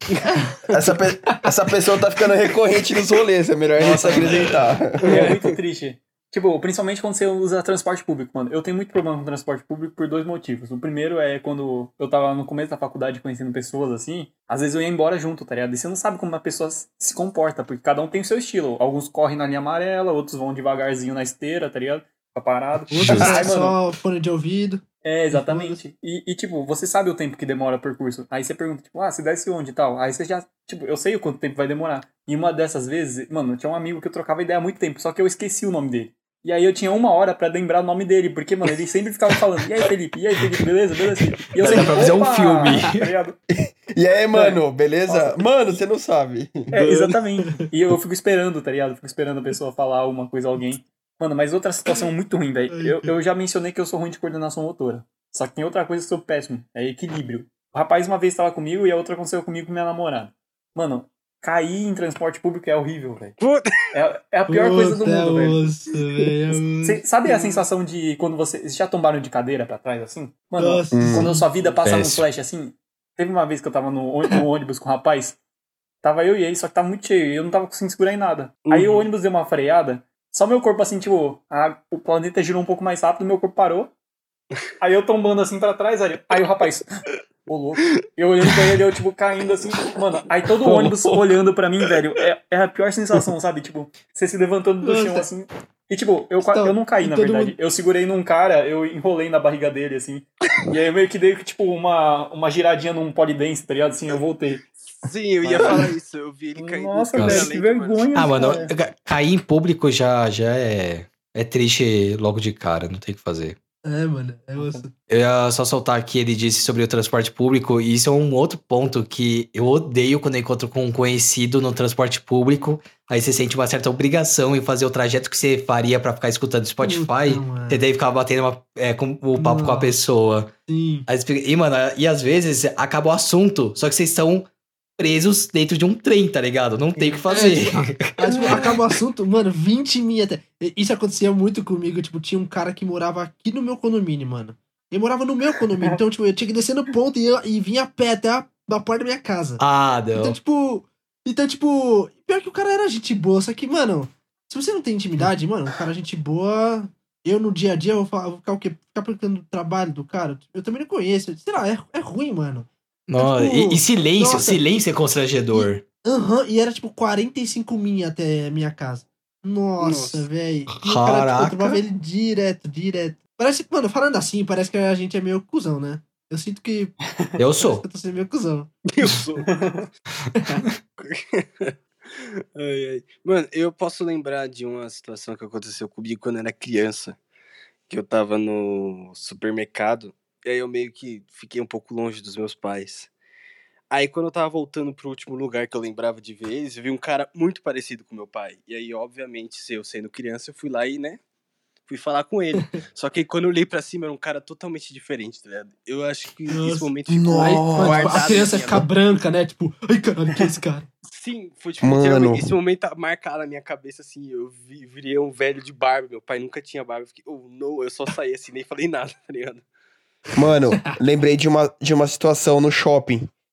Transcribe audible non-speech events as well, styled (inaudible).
Essa, pe- essa pessoa tá ficando recorrente nos rolês, é melhor nem se apresentar. É muito triste. Tipo, principalmente quando você usa transporte público, mano. Eu tenho muito problema com transporte público por dois motivos. O primeiro é quando eu tava no começo da faculdade conhecendo pessoas assim, às vezes eu ia embora junto, tá ligado? E você não sabe como uma pessoa se comporta, porque cada um tem o seu estilo. Alguns correm na linha amarela, outros vão devagarzinho na esteira, tá ligado? Fica parado. Outros Ai, mano, só fone de ouvido. É, exatamente. E, e, tipo, você sabe o tempo que demora o percurso. Aí você pergunta, tipo, ah, você desce onde e tal? Aí você já, tipo, eu sei o quanto tempo vai demorar. E uma dessas vezes, mano, tinha um amigo que eu trocava ideia há muito tempo, só que eu esqueci o nome dele. E aí eu tinha uma hora pra lembrar o nome dele, porque, mano, ele sempre ficava falando, e aí, Felipe, e aí, Felipe, beleza, beleza? E eu sempre, pra fazer um filme. (laughs) Tá? E aí, mano, beleza? Mano, você não sabe. É, exatamente. E eu fico esperando, tá ligado? Fico esperando a pessoa falar alguma coisa, alguém. Mano, mas outra situação muito ruim, velho. Eu, eu já mencionei que eu sou ruim de coordenação motora. Só que tem outra coisa que eu sou péssimo. É equilíbrio. O rapaz uma vez estava comigo e a outra aconteceu comigo com minha namorada. Mano, cair em transporte público é horrível, velho. É, é a pior coisa do mundo, velho. Nossa, velho. (laughs) Cê- sabe a sensação de quando você. Vocês já tombaram de cadeira pra trás assim? Mano, Nossa. Quando a sua vida passa num flash assim. Teve uma vez que eu tava no, no ônibus com o rapaz. Tava eu e ele, só que tava muito cheio. E eu não tava conseguindo segurar em nada. Aí o Uhum. ônibus deu uma freada. Só meu corpo assim, tipo, a- o planeta girou um pouco mais rápido, meu corpo parou. Aí eu tombando assim pra trás, aí, aí o rapaz. Ô, louco. Eu olhando pra ele, eu, tipo, caindo assim. Mano, aí todo o ônibus olhando pra mim, velho. É, é a pior sensação, sabe? Tipo, você se levantando do chão assim. E, tipo, eu, Então, eu não caí, na verdade. mundo- Eu segurei num cara, eu enrolei na barriga dele, assim. E aí eu meio que dei, tipo, uma, uma giradinha num polidense, tá ligado? Assim, eu voltei. Sim, eu ia falar isso. Eu vi ele caindo. Nossa, velho, que vergonha. Ah, mano, cara. ca- cair em público já, já é, é triste logo de cara, não tem o que fazer. É, mano, é osso. Eu ia só soltar que ele disse sobre o transporte público, e isso é um outro ponto que eu odeio quando eu encontro com um conhecido no transporte público. Aí você sente uma certa obrigação em fazer o trajeto que você faria pra ficar escutando Spotify. Puta, mano. Você daí ficar batendo uma- é, com, o papo com a pessoa. Sim. Aí e, mano, e às vezes acaba o assunto, só que vocês estão presos dentro de um trem, tá ligado? Não tem o que fazer. Aí, tipo, acaba o assunto, mano, 20 mil até. Isso acontecia muito comigo, tipo, tinha um cara que morava aqui no meu condomínio, mano. Ele morava no meu condomínio, então, tipo, eu tinha que descer no ponto e, eu, e vinha a pé até a, a porta da minha casa. ah, não. Então, tipo. Então, tipo. Pior que o cara era gente boa, só que, mano, se você não tem intimidade, mano, o cara é gente boa. Eu no dia a dia vou, falar, vou ficar o quê? Ficar perguntando o trabalho do cara. Eu também não conheço. Sei lá, é, é ruim, mano. Nossa, tipo, e, e silêncio, nossa. silêncio é constrangedor. Aham, e era tipo 45 minha até a minha casa. Nossa, Nossa. velho. Tipo, Caraca. eu ele direto, direto. Parece, mano, falando assim, parece que a gente é meio cuzão, né? Eu sinto que. (laughs) Eu sou. que eu tô sendo meio cuzão. (laughs) Eu sou. (laughs) ai, ai. Mano, eu posso lembrar de uma situação que aconteceu comigo quando eu era criança. Que eu tava no supermercado. E aí eu meio que fiquei um pouco longe dos meus pais. Aí quando eu tava voltando pro último lugar que eu lembrava de ver eles, eu vi um cara muito parecido com meu pai. E aí, obviamente, se eu sendo criança, eu fui lá e, né, fui falar com ele. (laughs) Só que aí, quando eu olhei pra cima, era um cara totalmente diferente, tá ligado? Eu acho que esse Nossa. momento ficou tipo, guardado a criança na minha fica branca, né? Tipo, ai caralho, que é esse cara? (laughs) Sim, foi tipo, Mano. esse momento tá marcado na minha cabeça, assim, eu vi, virei um velho de barba, meu pai nunca tinha barba, eu fiquei, oh, não, eu só saí assim, nem falei nada, (laughs) tá ligado? Mano, lembrei de uma, de uma situação no shopping.